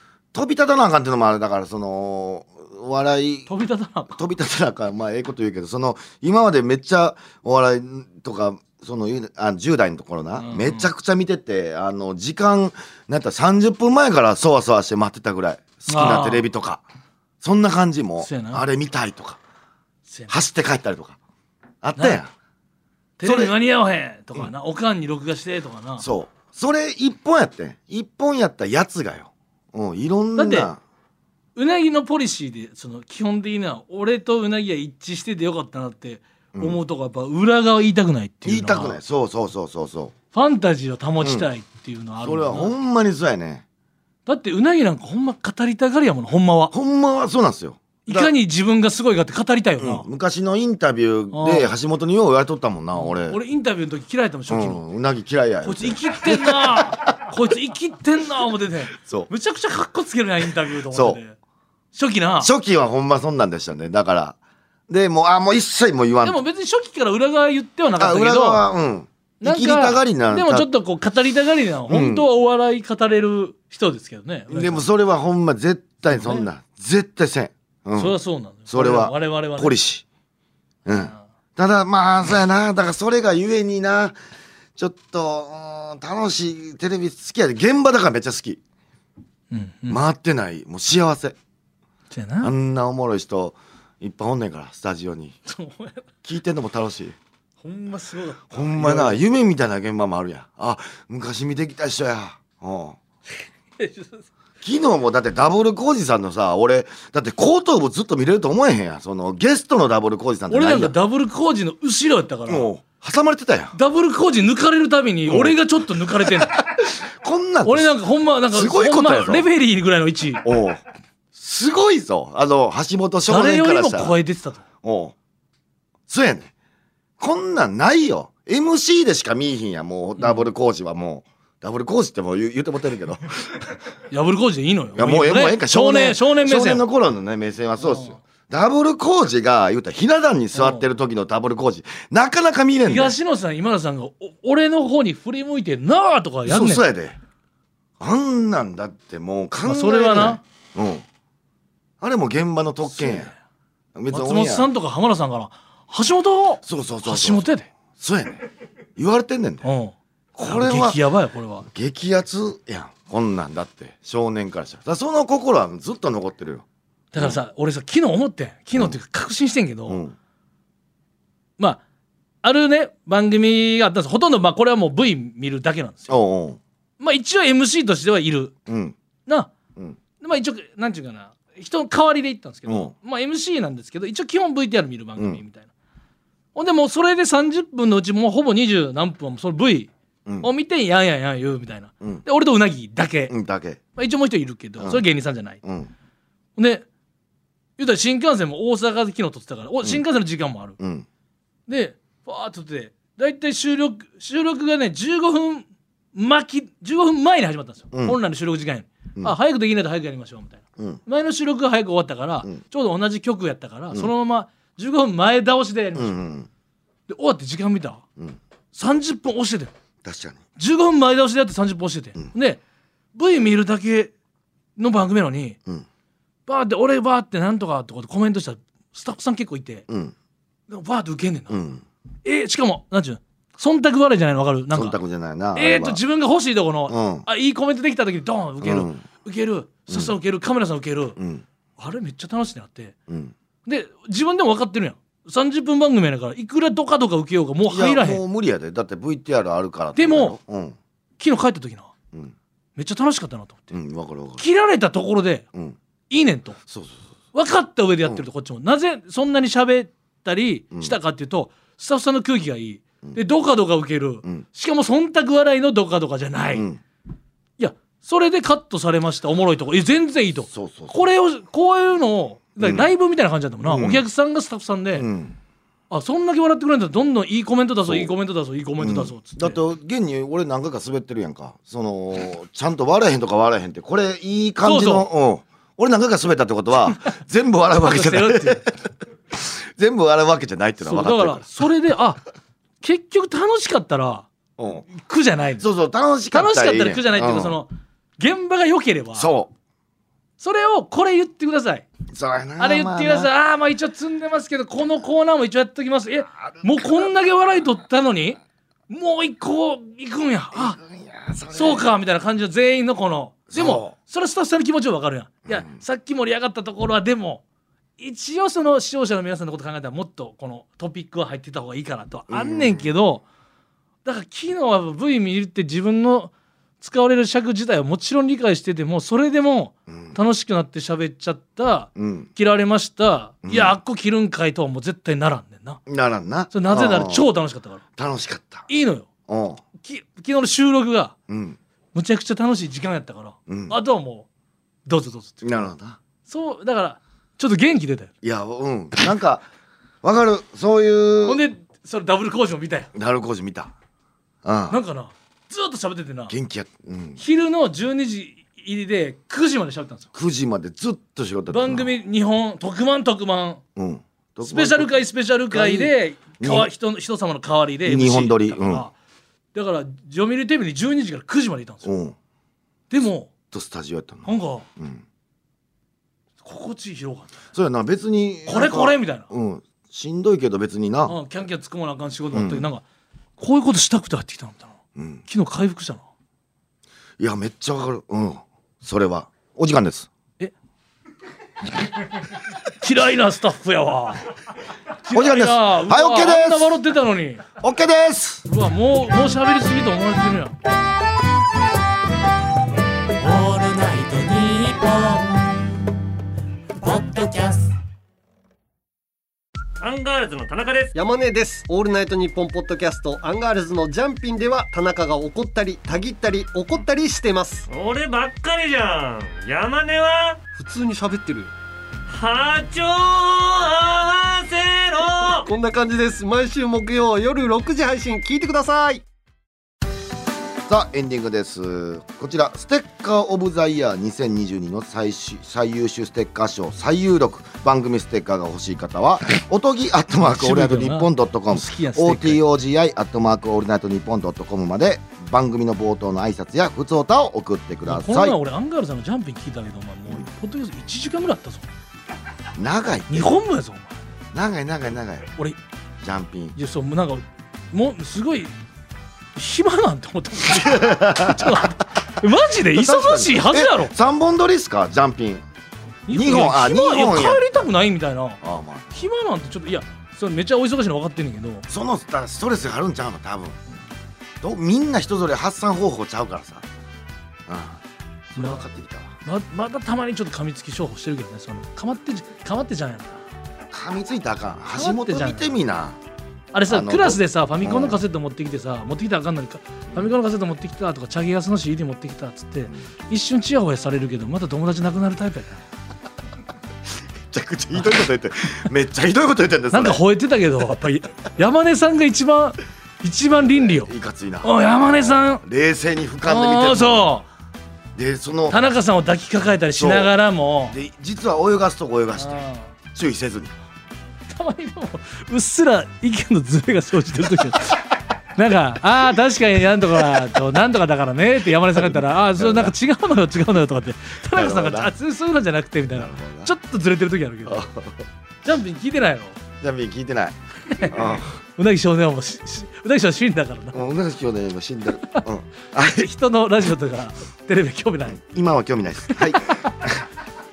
飛び立たなあかんっていうのもあるだからそのお笑い飛び立 たなあかん飛び立たなあかんまあええこと言うけどその今までめっちゃお笑いとかそのいうあ10代のところな、うんうんめちゃくちゃ見ててあの時間なんやったら30分前からそわそわして待ってたぐらい好きなテレビとかそんな感じもそうやなあれ見たいとかせやな走って帰ったりとかあったやん。テレビ間に合わへんとかなおかんに録画してとかなそう。それ一本やってん。一本やったやつがよ。うん、いろんな。だうなぎのポリシーでその基本的な俺とうなぎは一致しててよかったなって思うとこやっぱ裏側言いたくないって言いいうのはたくない。そうそうそうそうそファンタジーを保ちたいっていうのはう。あるそもんれなはほんまにそうやね。だってうなぎなんかほんま語りたがりやもんほんまはほんまはそうなんですよ。いかに自分がすごいかって語りたいような、ん、昔のインタビューで橋本によう言われとったもんな、俺。俺インタビューの時嫌いだったうもん初期の、ん、うなぎ嫌いや。こいつ生きって んなこいつ生きってんな思っててそう。むちゃくちゃかっこつけるなインタビューと思ってて初期な初期はほんまそんなんでしたね。だから。で、もう、あ、もう一切もう言わんでと。も別に初期から裏側言ってはなあ、かったけ裏ど側は、うん。な生きりんかたがりなでもちょっとこう語りたがりな本当はお笑い語れる人ですけどね、でもそれはほんま絶対そんな、絶対せん。うん。それはそうなのよそれは我々はねポリシー。うん。ただまあそうやなだからそれがゆえになちょっとうーん楽しいテレビ好きやで現場だからめっちゃ好きうんうん回ってないもう幸せそうやあ なんなおもろい人いっぱいおんねんからスタジオにそうや聞いてんのも楽しいほんますごかったほんまな夢みたいな現場もあるやんあ昔見てきた人やうん昨日もだってダブルコージさんのさ俺だって後頭部ずっと見れると思えへんやんそのゲストのダブルコージさんって 俺ないなやんんかダブル工事の後ろやったからもう挟まれてたやんダブル工事抜かれるたびに俺がちょっと抜かれて んのこんなん俺なんかほんまなんかすごいことやぞほんまレフェリーぐらいの位置おうすごいぞあの橋本少誰年よかりらもしたら声出てたとおうそうやねんこんなんないよ MC でしか見いひんやもうダブル工事はもう、ダブル工事ってもう言う言うてもってるけ どダブル工事でいいのよいやもうええもうええんか少年少年目少年線の頃のね目線はそうっすうんよダブル工事が言うたらひな壇に座ってる時のダブル工事なかなか見れんねん東野さん今田さんがお俺の方に振り向いてなあとかやんそうねんそうやであんなんだってもう考えまあれいそれはなうんあれも現場の特権や別松オンエア本さんとか浜田さんから橋本そうそうそう橋そう本やでそうやねん言われてんねんでうんこれは激やばいよこれは激アツやんこんなんだって少年からしたらだからその心はずっと残ってるよ、だからさ、俺さ昨日思ってん昨日っていうか確信してんけど、うん、まああるね番組があったんですほとんどまあこれはもう V 見るだけなんですよおうまあ一応 MC としてはいるおううんなうんでまあ一応なんていうかな人の代わりで行ったんですけど、うんまあ MC なんですけど一応基本 VTR 見る番組みたいな、ほんでもうそれで30分のうちもうほぼ20何分はもうその V うんを見てやんやんやん言うみたいなうんで俺とうなぎだけ、うんだけまあ、一応もう一人いるけど、うんそれ芸人さんじゃないうんで言うたら新幹線も大阪で昨日撮ってたからお新幹線の時間もある、うんでバーッと撮って大体収録収録がね15分巻き15分前に始まったんですよ、うん本来の収録時間より、うんあ早くできないと早くやりましょうみたいなうん前の収録が早く終わったから、うんちょうど同じ曲やったから、んそのまま15分前倒しでやりまうんしょうう、んで終わって時間見たうん30分押してて確かに15分前倒しでやって30分押してて、で V 見るだけの番組なのにうんバーって俺バーってなんとかとかコメントしたらスタッフさん結構いて、うんなんかバーって受けんねんな、うんえーしかもなんちゅうの忖度笑いじゃないの分かるなん忖か度じゃないなえーっと自分が欲しいとこの、うんあいいコメントできた時にドーン受ける、うん受けるスタッフさん受ける、カメラさん受ける、分あれめっちゃ楽しいなってうんうんで自分でも分かってるやん30分番組やからいくらドカドカ受けようがもういや入らへんも昨う無理やでだって VTR あるからでもうん日帰った時なうんめっちゃ楽しかったなと思って、うんわかるわかる切られたところでうんいいねんとそうそうそ分かった上でやってるとこっちも、なぜそんなに喋ったりしたかっていうと、スタッフさんの空気がいいでドカドカ受ける、んしかも忖度笑いのドカドカじゃない、うういんやそれでカットされましたおもろいとこえ全然いいとそうそうこれをこういうのをだからライブみたいな感じだったもんな、うんお客さんがスタッフさんで、うんあそんだけ笑ってくれるんだったらどんどんいいコメント出そうそういいコメント出そういいコメント出そうっつって、だ って現に俺何回か滑ってるやんかそのちゃんと笑えへんとか笑えへんってこれいい感じのうん俺何回か滑ったってこと は全部笑うわけじゃない出してるっていう全部笑うわけじゃないっていうのそはうだ分かかってらそれであ結局楽しかったらるから苦じゃないうんそうそう楽しかった楽しかったら苦じゃないっていうか、んその現場が良ければそそれをこれ言ってくださいうそうやなあれ言ってください、ああーまあ一応積んでますけどこのコーナーも一応やっときますえもうこんだけ笑い取ったのにもう一個いくんやあまあないやそれそうかみたいな感じの全員のこのでもそそれはスタッフさんの気持ちは分かるやんいや、さっき盛り上がったところはでも一応その視聴者の皆さんのこと考えたらもっとこのトピックは入ってた方がいいかなとはあんねんけど、だから昨日は V 見るって自分の使われる尺自体はもちろん理解しててもそれでもうん楽しくなって喋っちゃった、うん切られました、んいやあっこ切るんかいとはもう絶対ならんねんなならんなそれなぜならうん超楽しかったから楽しかったいいのようんき昨日の収録がうんむちゃくちゃ楽しい時間やったから、うんあとはもうどうぞどうぞってなるほどなそうだからちょっと元気出たよいやうんなんか分かるそういうほんでそれダブル工場見たよなるこじ見たうなんんかなずっと喋っててな元気やうん昼の12時入りで9時まで喋ったんですよ9時までずっと仕事やったな番組2本特番特番うんスペシャル回スペシャル回でにかわ人の人様の代わりで日本撮り MC だったからだから読売テレビに12時から9時までいたんですようんでもとスタジオやったなのんかうん心地いい広がったそうやな別にこれこれみたいなうんしんどいけど別になうんキャンキャン突っ込まなあかん仕事もあったけど、うんなんかこういうことしたくて入ってきたのみたいなうん昨日回復したないやめっちゃわかるうんそれはお時間です嫌いなスタッフやわお時間です嫌なはいう OK わですあんな笑ってたのに OK ですうわもうもう喋りすぎと思われてるやんオールナイトニッポン」ポッドキャストアンガールズの田中です。山根ですオールナイトニッポンポッドキャストアンガールズのジャンピンでは田中が怒ったりたぎったり怒ったりしてます俺ばっかりじゃん。山根は普通に喋ってるよ波長を合わこんな感じです毎週木曜夜6時配信聞いてくださいさあエンディングですこちらステッカーオブザイヤー2022の最終最優秀ステッカー賞最有力番組ステッカーが欲しい方 はおとぎアットマークオールナイトニッポンドットコム好きやんステッカー OTOGI アットマークオールナイトニッポンドットコムまで番組の冒頭の挨拶や普通歌を送ってくだこのさ前い俺アンガールズさんのジャンピン聞いたけどお前もうポッドキャスト1時間ぐらいあったぞ長い日本もやぞお前長い長い長い俺いジャンピンやそうもうなんかもうすごい暇なんて思ったちょっと待ってマジで忙しいはずやろえ三本撮りですかジャンピン二い本やあ暇い二や本帰やりたくないみたいなああまあ暇なんてちょっといやそれめちゃお忙しいの分かってんねんけどそのだストレスがあるんちゃうの多分どみんな人ぞれ発散方法ちゃうからさうんそれ分かってきたわままたたまにちょっと噛みつき商法してるけどねそのかまってじかまってじゃんやろな噛みついたらあかんわっ橋本てじゃん見てみなあれさあのクラスでさファミコンのカセット持ってきてさ持ってきたらあかんのにかファミコンのカセット持ってきたとかチャゲヤスの CD 持ってきたっつって一瞬チヤホヤされるけどまた友達なくなるタイプやからちゃくちゃひどいこと言ってめっちゃひどいこと言ってんですなんか吠えてたけどやっぱり山根さんが一番一番倫理よいかついなおい山根さん冷静に俯瞰でお見おてそうでその田中さんを抱きかかえたりしながらもで実は泳がすとこ泳がしてあ注意せずにーたまにでもうっすら意見のズレが生じて る時はなんか「ああ確かになんとかとなんとかだからね」って山根さんが言ったら「ああーそれなんか違うのよ違うのよ」とかって田中さんなるほどが「なあそういうのじゃなくて」みたいななるほどなちょっとずれてる時ある けどジャンピン聞いてないのジャンピン聞いてない。うなぎ少年はもうししうなぎ少年死んだからなうん、うん、同じ今日ね、今死んでる。うん、はい、人のラジオとかテレビ興味ない 今は興味ないです。はい。